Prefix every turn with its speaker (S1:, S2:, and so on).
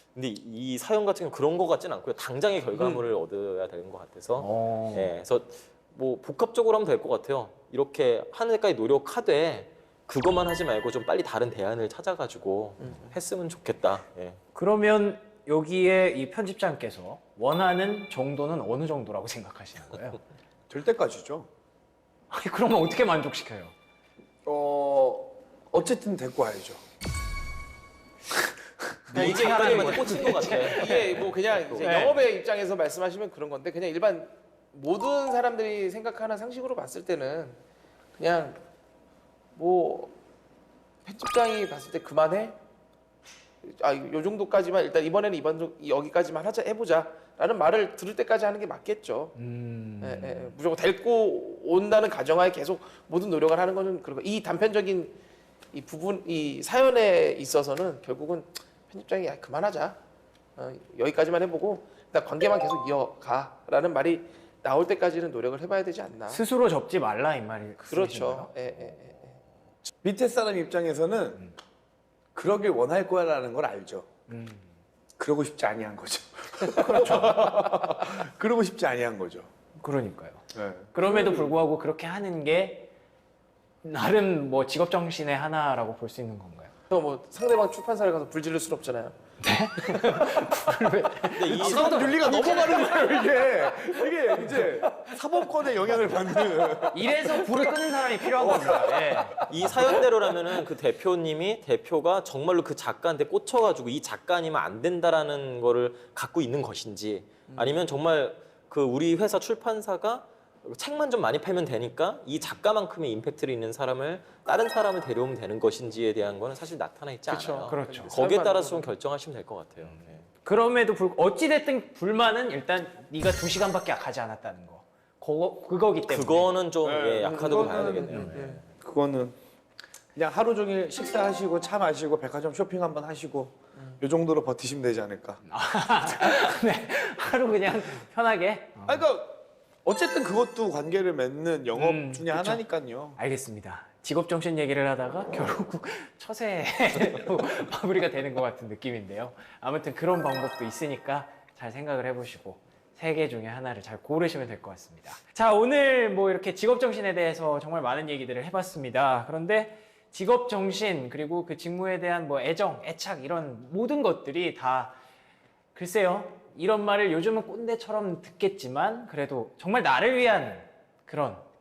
S1: 근데 이- 이 사연 같은 경우 는 그런 것 같지는 않고요. 당장의 결과물을 얻어야 되는 것 같아서
S2: 어.
S1: 예, 그래서 뭐 복합적으로 하면 될 것 같아요. 이렇게 하는 데까지 노력하되 그것만 하지 말고 좀 빨리 다른 대안을 찾아가지고 했으면 좋겠다. 예.
S2: 그러면 여기에 이 편집장께서 원하는 정도는 어느 정도라고 생각하시는 거예요?
S3: 될 때까지죠.
S2: 아니, 그러면 어떻게 만족시켜요?
S3: 어 어쨌든 데리고 와야죠.
S1: 근데 이 작가님한테 꽂힌 것 같아.
S4: 이게 뭐 그냥 이제
S2: 네.
S4: 영업의 입장에서 말씀하시면 그런 건데 그냥 일반 모든 사람들이 생각하는 상식으로 봤을 때는 그냥 뭐 편집장이 봤을 때 그만해 아 요 정도까지만 일단 이번에는 이번 정- 여기까지만 하자 해보자 라는 말을 들을 때까지 하는 게 맞겠죠.
S2: 음.
S4: 예, 예, 무조건 데리고 온다는 가정하에 계속 모든 노력을 하는 거는 그리고 이 단편적인 이 부분 이 사연에 있어서는 결국은 편집장이 야, 그만하자 어, 여기까지만 해보고 일단 관계만 계속 이어가라는 말이 나올 때까지는 노력을 해봐야 되지 않나
S2: 스스로 접지 말라 이 말이
S4: 그렇죠 예, 예, 예.
S3: 밑에 사람 입장에서는 그러길 원할 거야라는 걸 알죠.
S2: 음.
S3: 그러고 싶지 아니한 거죠. 그러고 싶지 아니한 거죠.
S2: 그러니까요.
S3: 네.
S2: 그럼에도 불구하고 그렇게 하는 게 나름 뭐 직업 정신의 하나라고 볼 수 있는 건가요?
S4: 뭐 상대방 출판사를 가서 불 지를 순 없잖아요.
S1: 근데 이
S3: 사법 윤리가 넘어가는 거예요 이게. 이게. 이제 사법권의 영향을 받는.
S2: 이래서 불을 끄는 사람이 필요한 겁니다. 예.
S1: 이 사연대로라면은 그 대표님이 대표가 정말로 그 작가한테 꽂혀가지고 이 작가님은 안 된다라는 거를 갖고 있는 것인지 아니면 정말 그 우리 회사 출판사가 책만 좀 많이 팔면 되니까 이 작가만큼의 임팩트를 있는 사람을 다른 사람을 데려오면 되는 것인지에 대한 거는 사실 나타나 있지
S4: 그쵸.
S1: 않아요.
S2: 그렇죠.
S1: 거기에 따라서 좀 결정하시면 될 것 같아요. 네.
S2: 그럼에도 불구 어찌 됐든 불만은 일단 네가 두 시간밖에 가지 않았다는 거. 그거 그거기 때문에.
S1: 그거는 좀
S3: 네,
S1: 예, 약하다고 봐야 되겠네요.
S4: 예, 예.
S3: 그거는 그냥 하루 종일 식사하시고 차 마시고 백화점 쇼핑 한번 하시고 요 정도로 버티시면 되지 않을까.
S2: 네. 하루 그냥 편하게. 어.
S3: 아 그러니까 어쨌든 그것도 관계를 맺는 영업
S2: 음,
S3: 중에
S2: 그쵸.
S3: 하나니까요.
S2: 알겠습니다. 직업 정신 얘기를 하다가 결국 처세로 마무리가 되는 것 같은 느낌인데요. 아무튼 그런 방법도 있으니까 잘 생각을 해보시고 세 개 중에 하나를 잘 고르시면 될 것 같습니다. 자, 오늘 뭐 이렇게 직업 정신에 대해서 정말 많은 얘기들을 해봤습니다. 그런데 직업 정신 그리고 그 직무에 대한 뭐 애정, 애착 이런 모든 것들이 다 글쎄요. 이런 말을 요즘은 꼰대처럼 듣겠지만 그래도 정말 나를 위한 그런